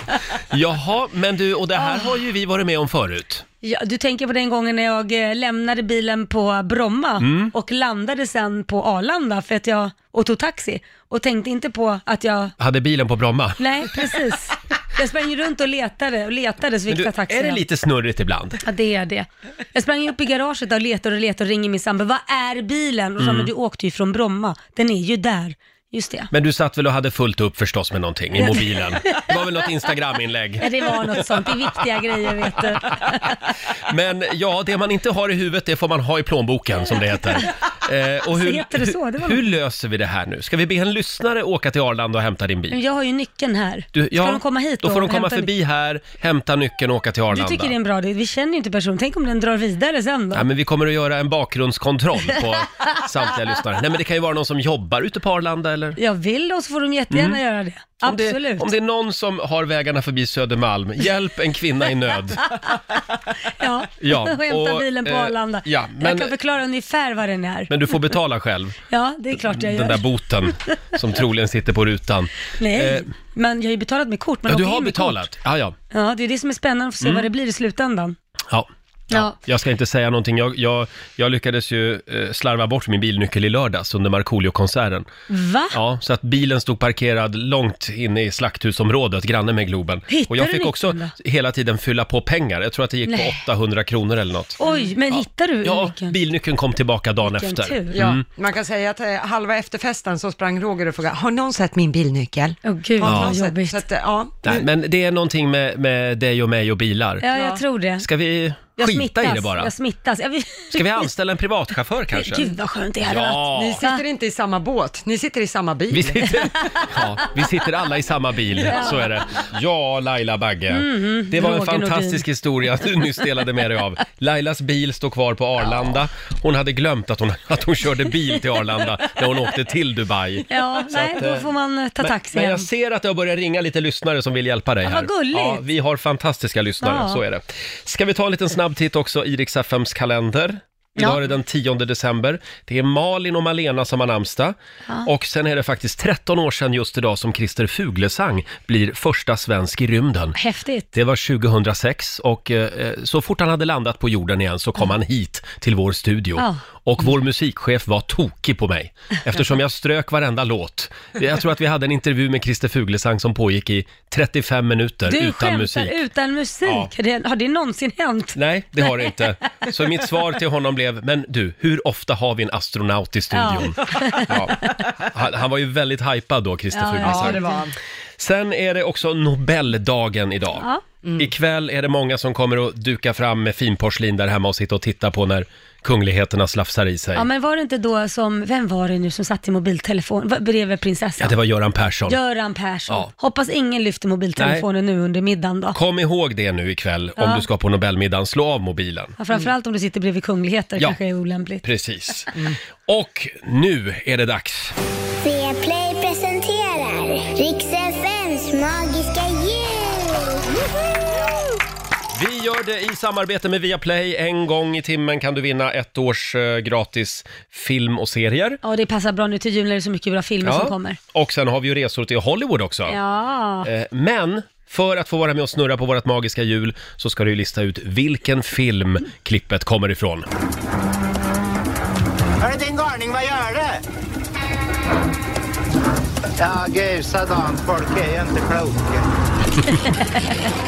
Jaha, men du, och det här Ah. har ju vi varit med om förut. Ja, du tänker på den gången när jag eh, lämnade bilen på Bromma Mm. och landade sen på Arlanda för att jag, och tog taxi och tänkte inte på att jag, Hade bilen på Bromma. nej precis. Jag sprang ju runt och letade och letade så Men fick du, jag taxi. är det hem. lite snurrigt ibland? Ja, det är det. Jag sprang upp i garaget och letade och letade och ringde min sambo. Vad är bilen? Och sa, Mm. men du åkte ju från Bromma. Den är ju där. Just det. Men du satt väl och hade fullt upp förstås med någonting i mobilen? Det var väl något Instagram-inlägg? Ja, det var något sånt. Det är viktiga grejer, vet du. Men ja, det man inte har i huvudet det får man ha i plånboken som det heter. Eh, och hur, Så heter det så? Det var hur, hur löser vi det här nu? Ska vi be en lyssnare åka till Arlanda och hämta din Men bil? jag har ju nyckeln här. Du, ja, Mm. Ska de komma hit Då får de och komma hämta förbi här, hämta nyckeln och åka till Du Arlanda. tycker det är en bra idé. Vi känner ju inte personen. Tänk om den drar vidare sen då? Ja, men vi kommer att göra en bakgrundskontroll på samtliga lyssnare. Nej, men det kan ju vara någon som jobbar ute på Arlanda eller? Jag vill och så får de jättegärna Mm. göra det. Om det, Absolut. om det är någon som har vägarna förbi Södermalm, hjälp en kvinna i nöd. ja. Ja, och hämta och, bilen på eh, Arlanda. ja, men- Jag kan förklara ungefär vad den är. Men du får betala själv, Ja, det är klart jag den gör. där boten som troligen sitter på rutan. Nej, Eh, men jag har ju betalat med kort. Man ja, du åker har in med betalat? Ja, ja. Kort. Ja, det är det som är spännande, att se Mm. vad det blir i slutändan. ja. Ja. Jag ska inte säga någonting. Jag, jag, jag lyckades ju eh, slarva bort min bilnyckel i lördags under Markoolio-konserten. Va? Ja, så att bilen stod parkerad långt inne i slakthusområdet, granne med Globen. Hittade Och jag du fick nyckeln också då? hela tiden fylla på pengar. Jag tror att det gick Nej. på 800 kronor eller något. Oj, men hittar du Ja, nyckeln? bilnyckeln kom tillbaka dagen Vilken efter. tur. Ja, Mm. man kan säga att eh, halva efterfesten så sprang Roger och frågade, har någon sett min bilnyckel? Åh gud, Har Ja. någon sett? Så att, eh, ja. Nej, men det är någonting med, med dig och mig och bilar. Ja, Mm. jag tror det. Ska vi Jag Skita i smittas. det bara. Jag smittas. Jag, Ska vi anställa en privatchaufför kanske? Gud vad skönt det hade Ja. varit. Ni sitter inte i samma båt, ni sitter i samma bil. Vi sitter, ja, vi sitter alla i samma bil, så är det. Ja, Laila Bagge. Det var en Mm-hmm. Roger Nordin. fantastisk historia du nyss delade med dig av. Lailas bil står kvar på Arlanda. Hon hade glömt att hon, att hon körde bil till Arlanda när hon åkte till Dubai. Ja, nej, att, eh, då får man eh, ta Men, taxi men hem. jag ser att det har börjat ringa lite lyssnare som vill hjälpa dig Ja, här. vad gulligt. Ja, vi har fantastiska lyssnare, Ja. så är det. Ska vi ta en liten snabb titt också i Rix FMs kalender? Idag Ja. är det den 10 december. Det är Malin och Malena som har namnsdag. Och sen är det faktiskt 13 år sedan just idag som Christer Fuglesang blir första svensk i rymden. Häftigt. Det var 2006 och eh, så fort han hade landat på jorden igen så kom han hit till vår studio. Ja. Och vår musikchef var tokig på mig eftersom jag strök varenda låt. Jag tror att vi hade en intervju med Christer Fuglesang som pågick i 35 minuter Du utan skämtar, musik. utan musik. Ja. Har det- Har det någonsin hänt? Nej, det har det inte. Så mitt svar till honom blev, men du, hur ofta har vi en astronaut i studion? Ja. Han, han var ju väldigt hypad då, Christer Ja, ja. Fuglesang. Ja, det var han. Sen är det också Nobeldagen idag. Ja. Mm. Ikväll är det många som kommer att duka fram med finporslin där hemma och sitta och titta på när kungligheterna slafsar i sig. Ja, Ja, men var det inte då som, vem var det nu som satt i mobiltelefon va- bredvid prinsessan? det var Göran Persson. Göran Persson. Ja. Hoppas ingen lyfter mobiltelefonen nu under middagen då. Kom ihåg det nu ikväll om Ja. du ska på Nobelmiddagen. Slå av mobilen. Ja, framförallt om du sitter bredvid kungligheter Ja. kanske är olämpligt. Precis. Och nu är det dags. Viaplay presenterar Rix FMs magiska jul! Woho! Vi gör det i samarbete med Viaplay. En gång i timmen kan du vinna ett års eh, gratis film och serier. Ja, det passar bra nu till jul när det är så mycket bra filmer som kommer. Och sen har vi ju resor till Hollywood också. Ja, Eh, Men för att få vara med och snurra på vårt magiska hjul så ska du ju lista ut vilken film klippet kommer ifrån. Hörru din galning, vad gör du? Ja, gusadans, folk är ju inte kloka.